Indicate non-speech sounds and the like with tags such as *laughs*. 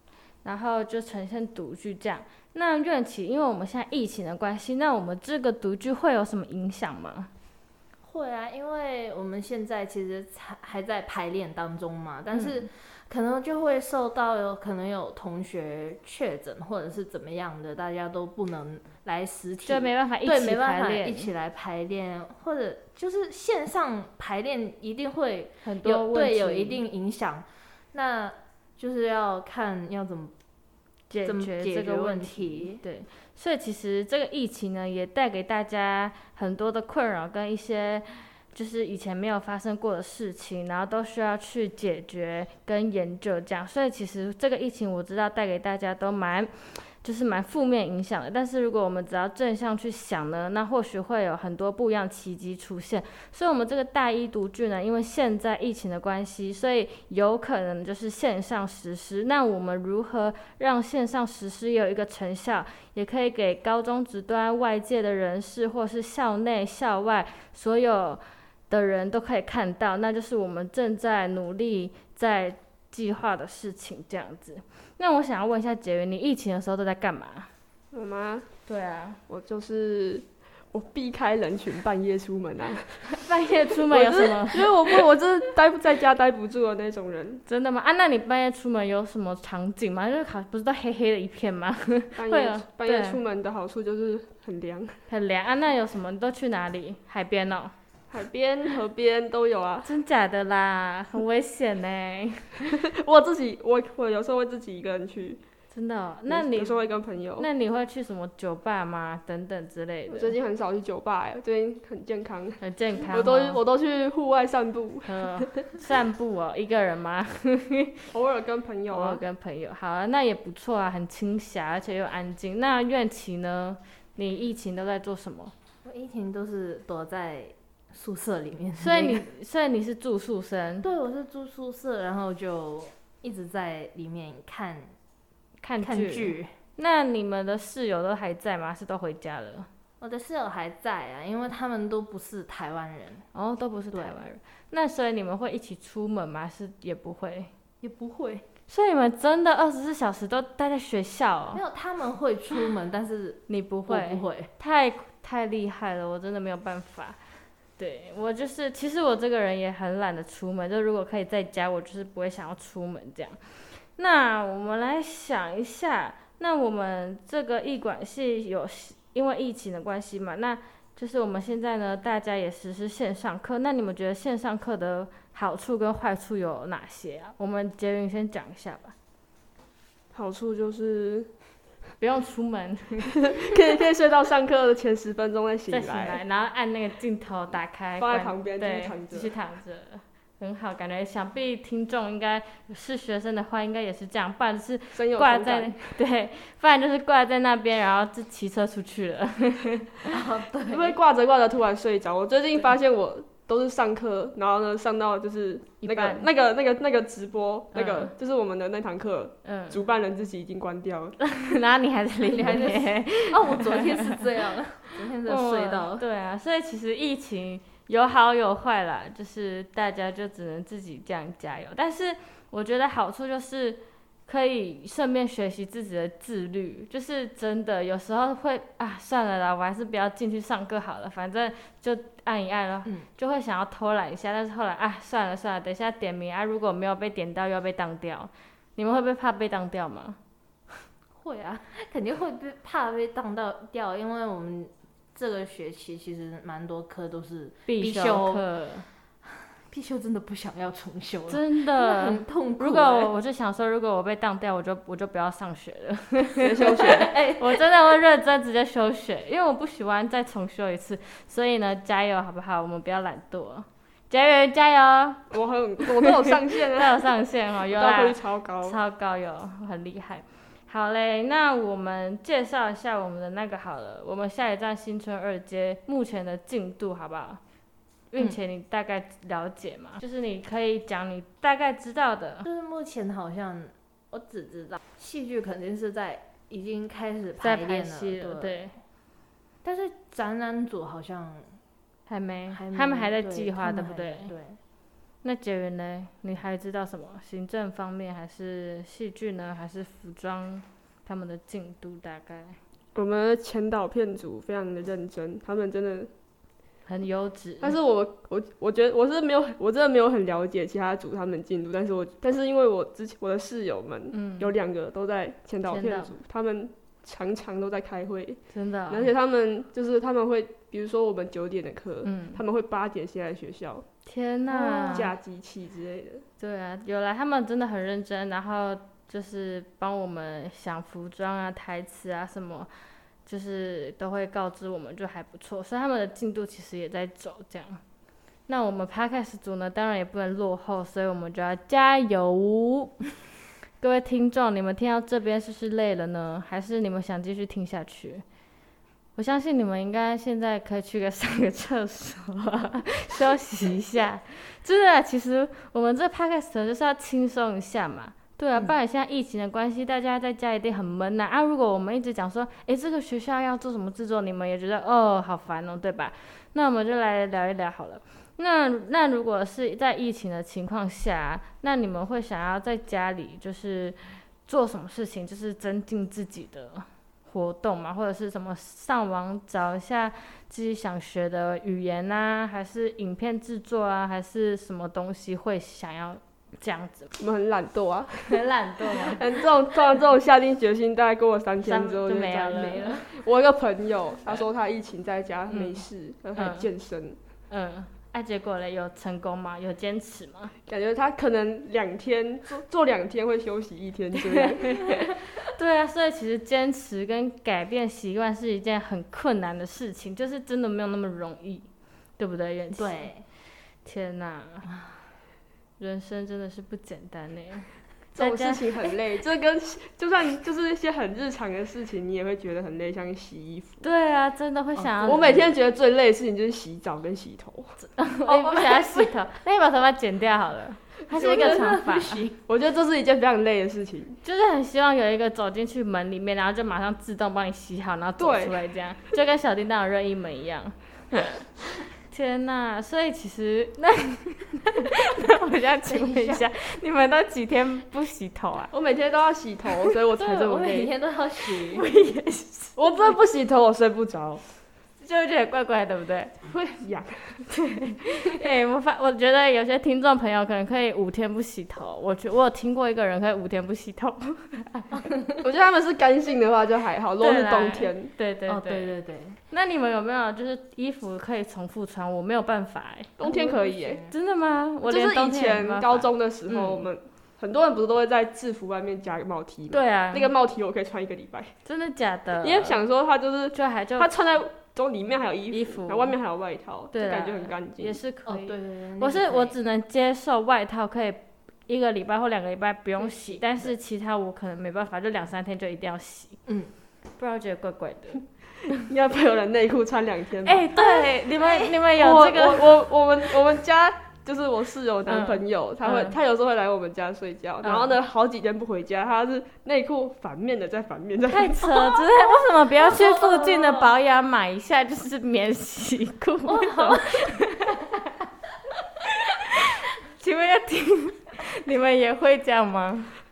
然后就呈现独剧这样。那院企，因为我们现在疫情的关系，那我们这个独剧会有什么影响吗？会啊，因为我们现在其实还还在排练当中嘛，但嗯是可能就会受到有可能有同学确诊或者是怎么样的，大家都不能来实体，就没办法一对起没办排法练，一起来排练，或者就是线上排练一定会很多有问题对有一定影响，那就是要看要怎么解怎么决解这决个问问题题。对，所以其实这个疫情呢，也带给大家很多的困扰跟一些就是以前没有发生过的事情，然后都需要去解决跟研究这样。所以其实这个疫情我知道带给大家都蛮。就是蛮负面影响的，但是如果我们只要正向去想呢，那或许会有很多不一样的奇迹出现。所以，我们这个大一读剧呢，因为现在疫情的关系，所以有可能就是线上实施。那我们如何让线上实施有一个成效，也可以给高中职端外界的人士，或是校内校外所有的人都可以看到，那就是我们正在努力在计划的事情这样子。那我想要问一下杰云，你疫情的时候都在干嘛？我妈，对 *laughs* 啊，我就是我避开人群，半夜出门啊，半夜出门有什么？因为我不，我真的待不在家待不住的那种人。真的吗？啊，那你半夜出门有什么场景吗？就是好，不是都黑黑的一片吗？ *laughs* 半会夜啊半夜对出门的好处就是很凉，很凉啊。那有什么？你都去哪里？海边哦？海边、河边都有啊。真假的啦，很危险欸呢、我自己，我我有时候会自己一个人去，真的哦、那 *laughs* 有你时候会跟朋友。那你会去什么酒吧吗？等等之类我最的，近很少去酒吧、欸，我最近很健康，很健康、哦。我都我都去户外 *laughs* 散步，呃散步哦，一个人吗？偶尔跟朋友偶尔啊。跟朋友，好啊，那也不错啊，很清闲，而且又安静。那院琪呢？你疫情都在做什么？我疫情都是躲在宿舍里面的那个，所以 *laughs* 你，所以你是住宿生，对我是住宿舍，然后就一直在里面看看看剧。那你们的室友都还在吗？是都回家了？我的室友还在啊，因为他们都不是台湾人，哦，都不是台对湾人。那所以你们会一起出门吗？是也不会。也不会所以你们真的二十四小时都待在学校、没哦？有他们会出门，但 *laughs* 是你不我会？不会。太太厉害了，我真的没有办法。对我就是，其实我这个人也很懒得出门，就如果可以在家，我就是不会想要出门这样。那我们来想一下，那我们这个艺馆是有因为疫情的关系嘛？那就是我们现在呢，大家也实施线上课。那你们觉得线上课的好处跟坏处有哪些啊？我们杰云先讲一下吧，好处就是不用出门，可以可以睡到上课的前十分钟再醒再醒来，来，然后按那个镜头打开，放在关旁边继续对躺着继续躺着。很好，感觉想必听众应该是学生的话，应该也是这样，不然就是深有挂同在感。对，不然就是挂在那边，然后就骑车出去了。哦， *laughs* 会对不，会挂着挂着突然睡着？我最近发现我都是上课，然后呢上到就是一那个半那个那个那个直播，那个嗯就是我们的那堂课，嗯，主办人自己已经关掉了。 *laughs* 然后你还在里你还在面，哦，我昨天是这样， *laughs* 昨天真的睡到哦。对啊，所以其实疫情有好有坏啦，就是大家就只能自己这样加油。但是我觉得好处就是可以顺便学习自己的自律，就是真的有时候会啊，算了啦，我还是不要进去上课好了，反正就按一按咯，嗯就会想要偷懒一下，但是后来啊，算了算了，等一下点名啊，如果没有被点到又要被当掉，你们会不会怕被当掉吗？会啊，肯定会被怕被当到掉，因为我们这个学期其实蛮多科都是必修修课，必修，真的不想要重修了，真真的的很痛苦欸、如果我就想说，如果我被当掉，我就我就不要上学了。直接休学，哎我真的会认真直接休学，因为我不喜欢再重修一次。所以呢，加油好不好？我们不要懒惰，加油加油！我很我都有上线都啊，有上限 *laughs* 哦， *laughs* 有我倒啦过率，超高。超高有，很厉害。好嘞，那我们介绍一下我们的那个好了，我们下一站新村二街目前的进度好不好？嗯运且你大概了解吗？就是你可以讲你大概知道的，就是目前好像我只知道戏剧肯定是在已经开始排在排练戏了，对。对。但是展览组好像还没，还没哎他们还在对计划，他对们不还对？对， *laughs* 那杰云呢？你还知道什么？行政方面，还是戏剧呢？还是服装？他们的进度大概我们的前导片组非常的认真，他们真的，很优质，但是我我我觉得我是没有，我真的没有很了解其他组他们进度，但是我但是因为我之前我的室友们嗯，有两个都在前导前片导组，他们常常都在开会，真的哦、而且他们就是他们会，比如说我们九点的课，嗯，啊他们会八点先来学校天哪，架机器之类的。对啊，有啦，他们真的很认真，然后就是帮我们想服装啊、台词啊什么，就是都会告知我们，就还不错，所以他们的进度其实也在走这样。那我们 podcast 组呢，当然也不能落后，所以我们就要加油。 *laughs* 各位听众，你们听到这边是不是累了呢？还是你们想继续听下去？我相信你们应该现在可以去个 *laughs* 上个厕所啊、休息一下。真的啊，其实我们这 podcast 就是要轻松一下嘛。对啊，不然现在疫情的关系，大家在家一定很闷呐、啊。如果我们一直讲说，诶，这个学校要做什么制作，你们也觉得哦，好烦哦，对吧？那我们就来聊一聊好了。那那如果是在疫情的情况下，那你们会想要在家里就是做什么事情，就是增进自己的活动嘛，或者是什么上网找一下自己想学的语言啊，还是影片制作啊，还是什么东西会想要这样子？我们很懒惰啊，很懒惰 *laughs* 啊吗？但这种通常这种下定决心，大概过了三天上之后就会没这有样了，没了。我有一个朋友，他说他疫情在家嗯没事，他开始健身，嗯，哎、结果嘞，有成功吗？有坚持吗？感觉他可能两天做做两天会休息一天这 *laughs* 样。 *laughs* 对啊，所以其实坚持跟改变习惯是一件很困难的事情，就是真的没有那么容易，对不对？元琪，对，天哪，人生真的是不简单呢。这大种家事情 *laughs* 很累，这跟就算就是一些很日常的事情，你也会觉得很累，像洗衣服。对啊，真的会想要，我每天觉得最累的事情就是洗澡跟洗头，哦我也不想要洗头，那你把头发剪掉好了，它是一个长发。我觉得这是一件非常累的事情。就是很希望有一个走进去门里面，然后就马上自动帮你洗好，然后走对出来，这样就跟小叮当的任意门一 *laughs* 样。天呐！所以其实那那我想请问一下，你们都几天不洗头啊？我每天都要洗 *laughs* 头，所以我才这对，我么每累。天都要洗，我真的不洗头，我睡不着，就有点怪怪，对不对？会痒。哎、我发我觉得有些听众朋友可能可以五天不洗头，我觉我有听过一个人可以五天不洗头。我觉得他们是干性的话就还好，如果对是啦冬天，对对对,、哦，对对对，那你们有没有就是衣服可以重复穿？我没有办法哎、冬天可以耶。真的吗？我就连是以冬天也没前办高法中的时候，嗯我们很多人不是都会在制服外面加个帽 T 吗？对啊，那个帽 T 我可以穿一个礼拜，真的假的？因为想说它就是就还就它穿在都里面还有衣衣服然后外面还有外套，就对啊感觉很干也净。 *laughs* 是可哦，以。对对对，那我个是可我以只能接受外套可以一个礼拜或两个礼拜不用洗，但是其他我可能没办法，就两三天就一定要洗，嗯，不然我觉得怪怪的。应该不会有人内裤穿两天吧？ *laughs* 哎、 *laughs* 对，你们你们有我这个，我我我们我们家就是我室友男朋友，他会嗯他有时候会来我们家睡觉，嗯然后呢好几天不回家，他是内裤反面的再反面 *laughs* 再反太面，扯了！只是为什么不要去附近的保养买一下，就是免洗裤？为什么请问要听，你们也会这样吗？